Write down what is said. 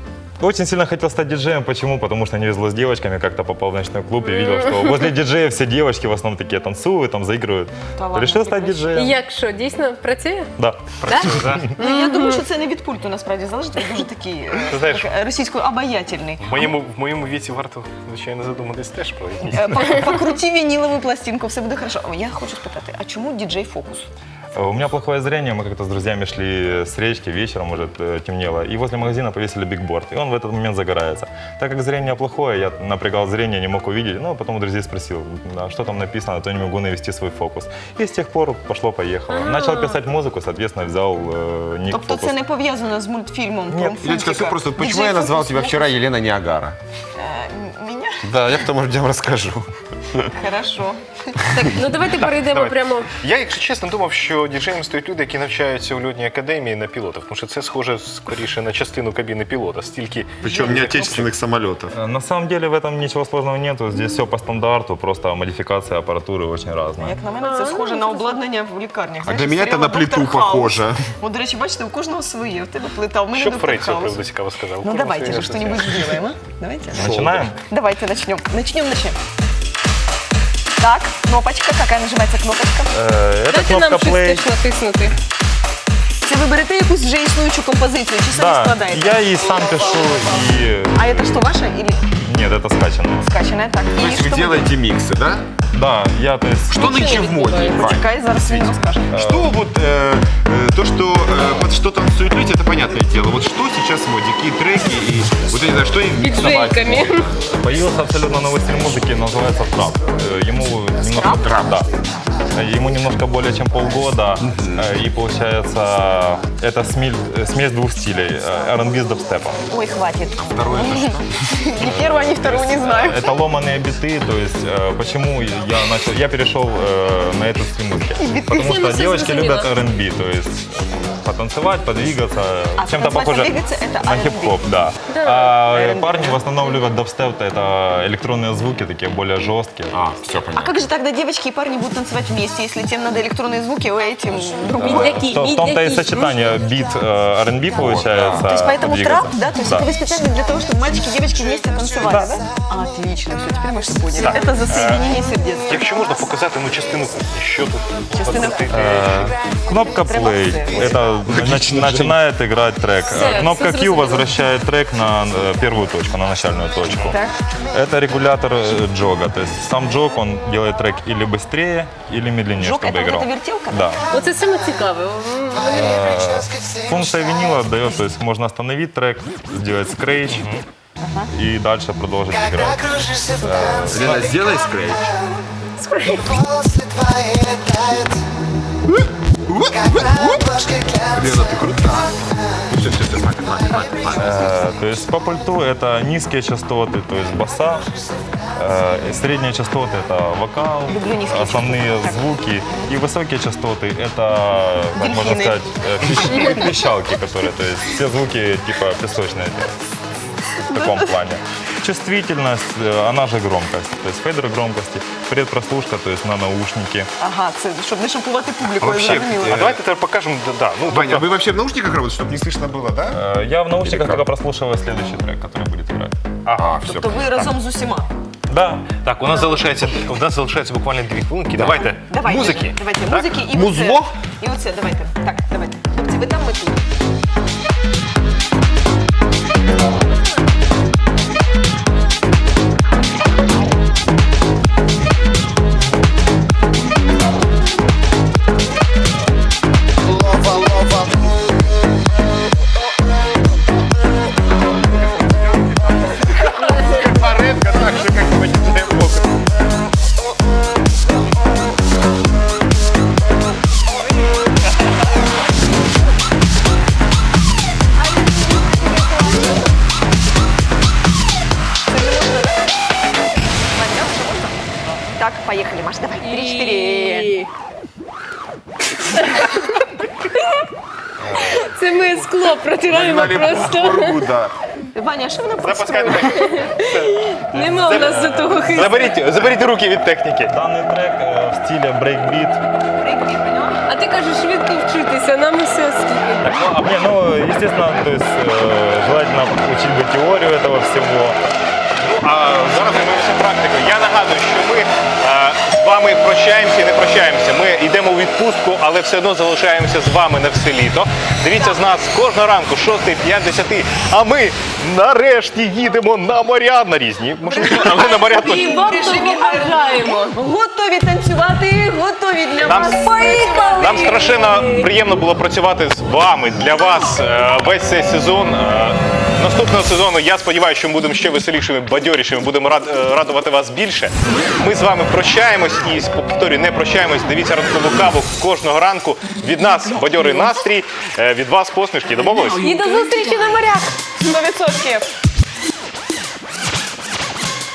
Очень сильно хотел стать диджеем. Почему? Потому что не везло с девочками. Как-то попал в ночной клуб и видел, что возле диджея все девочки в основном такие танцуют, там заигрывают. Решил стать диджеем. Як що, дійсно працює? Да. Працює, да? Ну, я думаю, що це не від пульту насправді залежить, він дуже такий э, Ти знаєш, е, російсько-обаятельний. В моєму, в моєму віці варто, звичайно, задуматись теж про якісь. Е, вінілову пластинку, все буде хорошо. Я хочу спитати, а чому діджей фокус? Э, У меня плохое зрение, мы как-то с друзьями шли с речки, вечером уже э, темнело, и возле магазина повесили бигборд, и он в этот момент загорается. Так как зрение плохое, я напрягал зрение, не мог увидеть, ну, а потом у друзей спросил, а что там написано, а то не могу навести свой фокус. И с тех пор пошло-поехало. Начал писать музыку, соответственно, взял э, ник Тобто фокус. це не пов'язано з мультфільмом про Нет. Фунтика? Все просто. Почему я назвал тебя вчера Елена Ниагара? Меня? Да, я потом людям розкажу. Хорошо. Так, ну давайте перейдемо Давай. прямо. Я, якщо чесно, думав, що діджеєм стоять люди, які навчаються у льодній академії на пілотах, тому що це схоже скоріше на частину кабіни пілота. Стільки Причем не отечественных самолетов. Э, на самом деле в этом ничего сложного нету. Здесь все по стандарту, просто модификация аппаратуры очень разная. Як на мене, а, ну, ну, це схоже на обладнання в лікарнях. А для меня це на плиту похоже. От, до речі, бачите, у кожного своє. У тебе плита, у мене Що доктор Фрейд цього Хаус. цікаво сказав. Ну давайте же наш що-небудь сделаем. Давайте. Начинаем? Давайте начнем. Начнем, начнем. Так, кнопочка. Какая нажимается кнопочка? Э, е, це Дайте кнопка play. щось теж натиснути. Це ви берете якусь вже існуючу композицію, чи Да, я и сам пишу, и... А это что ваша? Или... Нет, это скачано. скачане? Так, То есть вы делаете миксы, да? Да, я, то есть... Что нынче в моде? Почекай, зараз він розкаже. Что вот э, э, то, что э, под что танцуют люди, это понятное дело. Вот что сейчас в моде, какие треки и вот я не знаю, что им миксовать. Диджейками. Появился абсолютно новый стиль музыки, называется трап. Э, Ему немножко трап, да. Э, Ему немножко более чем полгода, э, и получается это э, смесь двух стилей э, R&B с дабстепом. Ой, хватит. Второе это что? Ни первого, ни второго не знаю. Это ломаные биты, то есть почему я начал, я перешел на эту стиль музыки, потому что девочки любят R&B, то есть потанцевать, подвигаться, А, чем-то похоже это на хип-хоп, да. Да. А парни в основном любят дабстеп, это электронные звуки, такие более жесткие. А, все А понятно. как же тогда девочки и парни будут танцевать вместе, если тем надо электронные звуки, а этим То- в том-то и сочетание бит э, R&B получается. То есть поэтому трап, да? То есть Да. это вы специально для того, чтобы мальчики и девочки вместе танцевали, да? Отлично, все, теперь мы что поняли. Это за соединение сердец. Якщо можна показати ну частину кухні, що тут Частина? Э, Кнопка play это нач- начинает играть трек. Все, Э, Кнопка все Q возвращает трек на э, первую точку, на начальную точку. Так. Это регулятор э, джога, то есть сам джог он делает трек или быстрее, или медленнее, Джог чтобы это вот играл. эта вертелка? Да. Оце саме цікаве. Э, Функция винила дает, то есть можно остановить трек, сделать скретч и дальше продолжить играть. Лена, сделай скретч. Волосы твои летают, Лена, ты крута. Все, все, все, хватит, хватит, хватит, хватит. Э, То есть по пульту это низкие частоты, то есть баса, э, средние частоты это вокал, основные звуки, и высокие частоты это, как можно сказать, э, пищ- пищалки, которые, то есть все звуки типа песочные в таком плане. Чувствительность, э, она же громкость, то есть фейдер громкости, предпрослушка, то есть на наушники. Ага, чтобы не шокувати публіку. я Вообще, э, а давайте тогда покажем, да, ну, Ваня, вы вообще в наушниках работаете, чтобы не слышно было, да? Э, я в наушниках только прослушиваю следующий трек, который будет играть. Ага, все. то вы разом з усіма. Да, Так, у нас залишається у нас залишається буквально две хвилинки. Давайте Давайте музики. вже, Давайте музики и вот Музло? І оце, давайте. Так, давайте. Хлопці, вы там, ми тут. три-чотири. Це ми скло протираємо просто. Ваня, що вона Запускайте. Нема у нас за того хисту. Заберіть, заберіть руки від техніки. Даний трек е, в стилі брейкбіт. А ти кажеш швидко вчитися, нам усе скільки. Ну, а мне, ну, е, желательно учить бы теорию этого вами прощаємося і не прощаємося. Ми йдемо у відпустку, але все одно залишаємося з вами на все літо. Дивіться з нас кожного ранку, 6.50. А ми нарешті їдемо на моря на різні. Можливо, але на моря І точно. вам того бажаємо. Готові танцювати, готові для Нам, вас. Поїхали! нам страшенно приємно було працювати з вами для вас е, весь цей сезон. Е, Наступного сезону я сподіваюся, що ми будемо ще веселішими, бадьорішими, будемо рад, е, радувати вас більше. Ми з вами прощаємось і повторюю, не прощаємось. Дивіться ранкову каву кожного ранку. Від нас бадьорий настрій, е, від вас посмішки. Домовились? І до зустрічі на морях! Сто відсотків.